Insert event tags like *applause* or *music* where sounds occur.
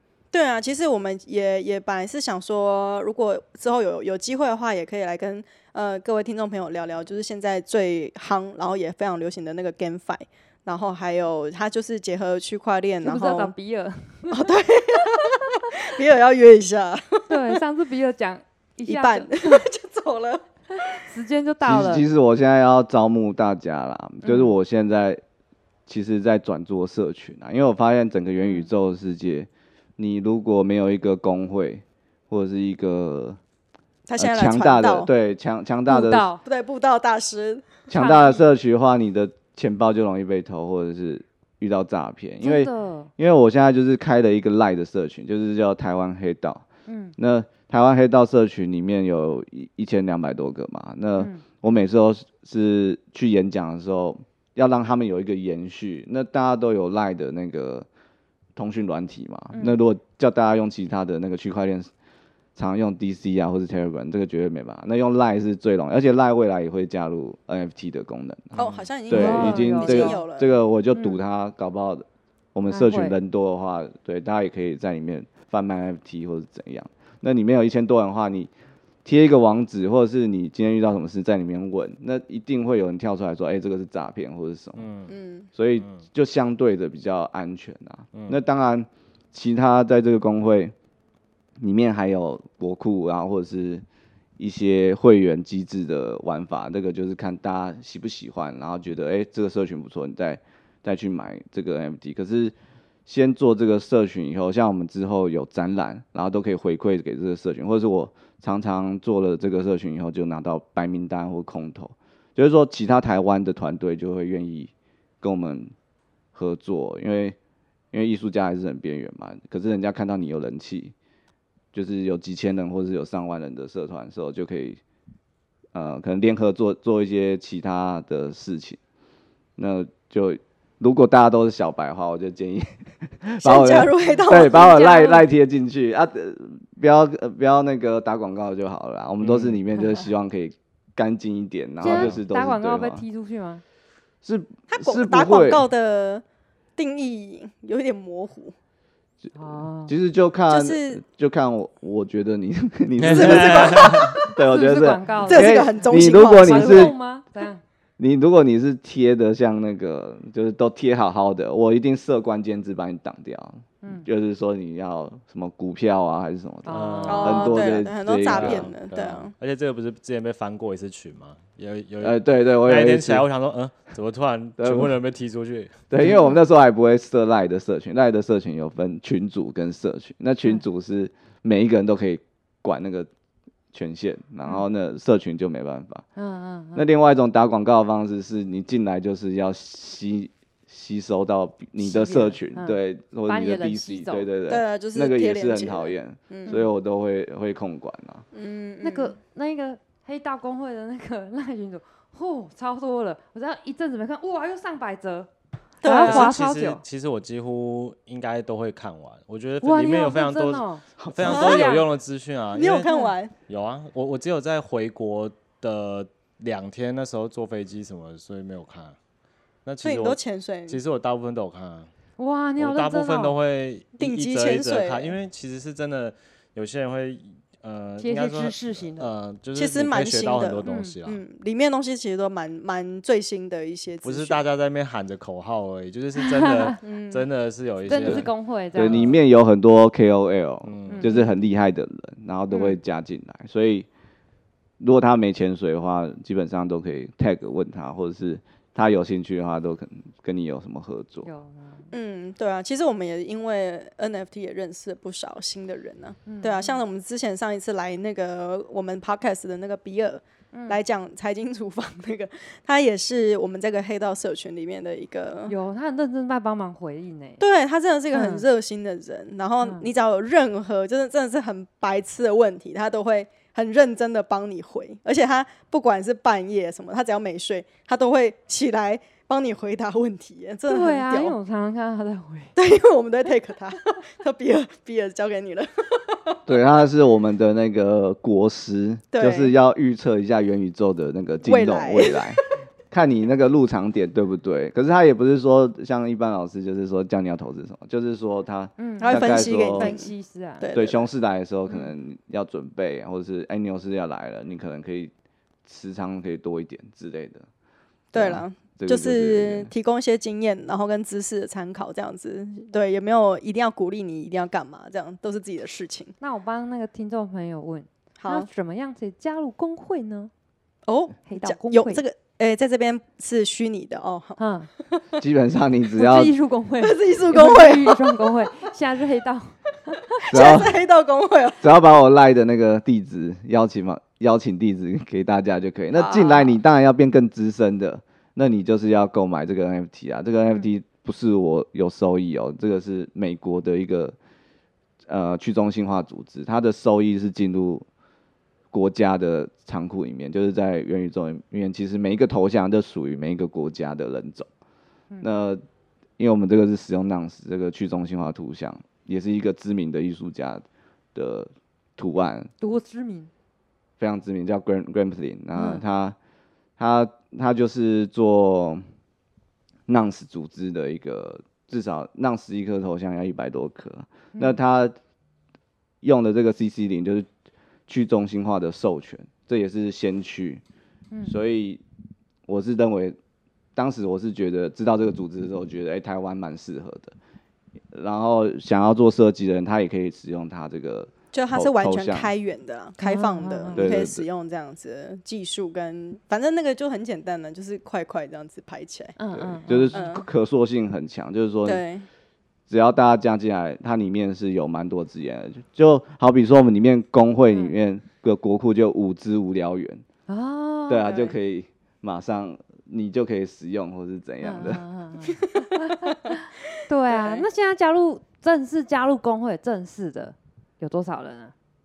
对啊，其实我们也也本来是想说，如果之后有有机会的话，也可以来跟呃各位听众朋友聊聊，就是现在最夯，然后也非常流行的那个 GameFi，然后还有它就是结合区块链，就然不知道 *laughs* 长后比尔，比尔要约一 *laughs* 下， *laughs* 对，上次比尔讲一一下半就就走了。时间就到了其实，其实我现在要招募大家啦，就是嗯我现在其实在转做社群啊，因为我发现整个元嗯宇宙世界，你如果没有一个工会或者是一个 *laughs* 他呃现在来强大传的道，对强强大步的道不对，布道大师，强倡大的议社群的话，你的钱包就容易被偷或者是遇到诈骗，因为真的因为我现在就是开了一个赖的社群，就是叫台湾黑道。嗯那台湾黑道社群里面有一一千两百多个嘛，那嗯我每次都是是去演讲的时候，要让他们有一个延续。那大家都有赖的那个通讯软体嘛，那如果叫大家用其他的那个区块链，常用 DC 啊或是 Telegram，这个绝对没办法。那用赖是最容易，而且赖未来也会加入 NFT 的功能。哦，好像已经嗯对，有了已经有这已经有个了这个我就嗯赌它，搞不好我们它社群会人多的话，对，大家也可以在里面贩卖 FT 或者怎样。那里面有一千多人的话，你贴一个网址，或者是你今天遇到什么事在里面问，那一定会有人跳出来说，哎、这个是诈骗或者是什么。嗯嗯所以就相对的比较安全啊。那当然，其他在这个工会里面还有国库，然后或者是一些会员机制的玩法，这个就是看大家喜不喜欢，然后觉得哎、诶这个社群不错，你再再去买这个 NFT。可是先做这个社群以后，像我们之后有展览，然后都可以回馈给这个社群，或者是我常常做了这个社群以后，就拿到白名单或空投。就是说，其他台湾的团队就会愿意跟我们合作，因为因为艺术家还是很边缘嘛。可是人家看到你有人气，就是有几千人或是有上万人的社团的时候，就可以呃，可能联合做做一些其他的事情。那就如果大家都是小白的话，我就建议 *laughs* 把先我加的入黑 *laughs* 道，对把我加赖入赖贴进去啊，呃不要呃不要那个打广告就好了啦。我们都是嗯里面就是希望可以干净一点，呃然现后在就是都是打广告对被话踢出去吗？是他是广不打广会告的定义有一点模糊，哦，其实就看就是就看我，我觉得你 *laughs* 你是是不是广对，我是觉不是得广告这因是一为个很中哦你性如化的果你传管统是控 *laughs* 吗？怎样？你如果你是贴的像那个，就是都贴好好的，我一定设关键字把你挡掉。嗯就是说你要什么股票啊，还是什么的，哦，哦，很多对这了对很多这一诈个骗啊的，对对啊啊，而且这个不是之前被翻过一次群吗？有有呃，对对，我那一有一天起次来，我想说，嗯，怎么突然对啊全部人被踢出去？对，因为我们那时候还不会设赖的社群，赖的社群有分群主跟社群，那群主是嗯每一个人都可以管那个权限，然后那社群就没办法。嗯嗯嗯，那另外一种打广告的方式是你进来就是要吸吸收到比你的吸引社人群，嗯对，或把者你你的的人吸 DC，走对对对啊，就是那个也贴是链很接讨，厌，嗯所以我都会会控管啊。嗯，那个嗯那个黑道工会的那个赖群主，嚯，超多了！我知道一阵子没看，哇，又上百折，对然啊后滑可是超其久实。其实我几乎应该都会看完，我觉哇，得里你面好有非常认真多哦，非常啊多有用的资讯啊。你因有为看完？有啊，我我只有在回国的两天，那时候坐飞机什么，所以没有看。那所其以实你都我潜水，其实我大部分都有看啊，哇，你好我大认部真分都哦。会一顶一级则一潜则水看，因为其实是真的，有些人会呃，贴应一该些说知识型的，呃，就是其实你可以蛮学新到的很多东嗯西啊。嗯，里面的东西其实都蛮蛮最新的一些资不讯，是大家在那边喊着口号而已，就是是真的，真的是呃有一些真的是工会这对，样。里面有很多 KOL，嗯嗯就是很厉害的人，然后都嗯会加进来，所以如果他没潜水的话，基本上都可以 tag 问他，或者是他有兴趣的话，都可能跟你有什么合作。有吗？嗯，对啊，其实我们也因为 NFT 也认识了不少新的人呢、嗯对啊，嗯像我们之前上一次来那个我们 podcast 的那个比尔、嗯来讲财经厨房那个，他也是我们这个黑道社群里面的一个。有，他很认真在帮忙回应欸呢。对他真的是一个嗯很热心的人，然后嗯你只要有任何就是真的是很白痴的问题，他都会很认真的帮你回，而且他不管是半夜什么，他只要没睡，他都会起来帮你回答问题，真的很对屌。啊，因为我常常看到他在回。对，因为我们都会 take 他， *laughs* 他比尔比尔交给你了。对，他是我们的那个国师， *laughs* 对就是要预测一下元宇宙的那个金未融来 *laughs* 未来，看你那个入场点对不对。可是他也不是说像一般老师，就是说叫你要投资什么，就是说他嗯，他会大分概析给你说听分析师啊，对嗯对熊市来的时候可能要准备，或者是哎牛市要来了，你可能可以持仓可以多一点之类的。对对啊了，这个就是是提供一些经验，然后跟知识的参考，这样子。对，也没有一定要鼓励你一定要干嘛，这样都是自己的事情。那我帮那个听众朋友问，那好怎么样才加入工会呢？哦，黑道讲工有会这个，诶，在这边是虚拟的哦，好，嗯，基本上你 *laughs* 只不要是艺术工会，这是艺术有没工有会，艺术工会， *laughs* 现在是黑道，只现在要是黑道工会哦。只要把我赖的那个地址邀请嘛，邀请地址给大家就可以。那进来你当然要变更资深的，那你就是要购买这个 NFT 啊。这个 NFT 不是我有收益哦，这个是美国的一个呃去中心化组织，它的收益是进入国家的仓库里面，就是在元宇宙里面，其实每一个头像都属于每一个国家的人种。那因为我们这个是使用 Nouns 这个去中心化图像，也是一个知名的艺术家的图案，多知名，非常知名，叫 Gram Gramplin。那嗯他、他他就是做 Nouns 组织的嗯一个，至少 Nouns 一颗头像要一百多颗。那他用的这个 CC 零就是去中心化的授权，这也是先驱。嗯所以我是认为，当时我是觉得知道这个组织的时候，觉得哎、台湾蛮适合的。然后想要做设计的人，他也可以使用他这个就它头是完头全像开源的啦、开放啊啊的啊，你可对以对使对用这样子的技术跟，反正那个就很简单的，就是快快这样子拍起来。嗯嗯，就是嗯可塑性很强，就是说对， *laughs* 只要大家加进来，它里面是有蛮多资源的，就就好比说我们里面工会里嗯面个国库就有五支无聊猿，哦，对啊，对就可以马上你就可以使用或是怎样的，嗯。嗯嗯嗯 *laughs* 对啊，对那现在加入正式加入工会正式的有多少人啊？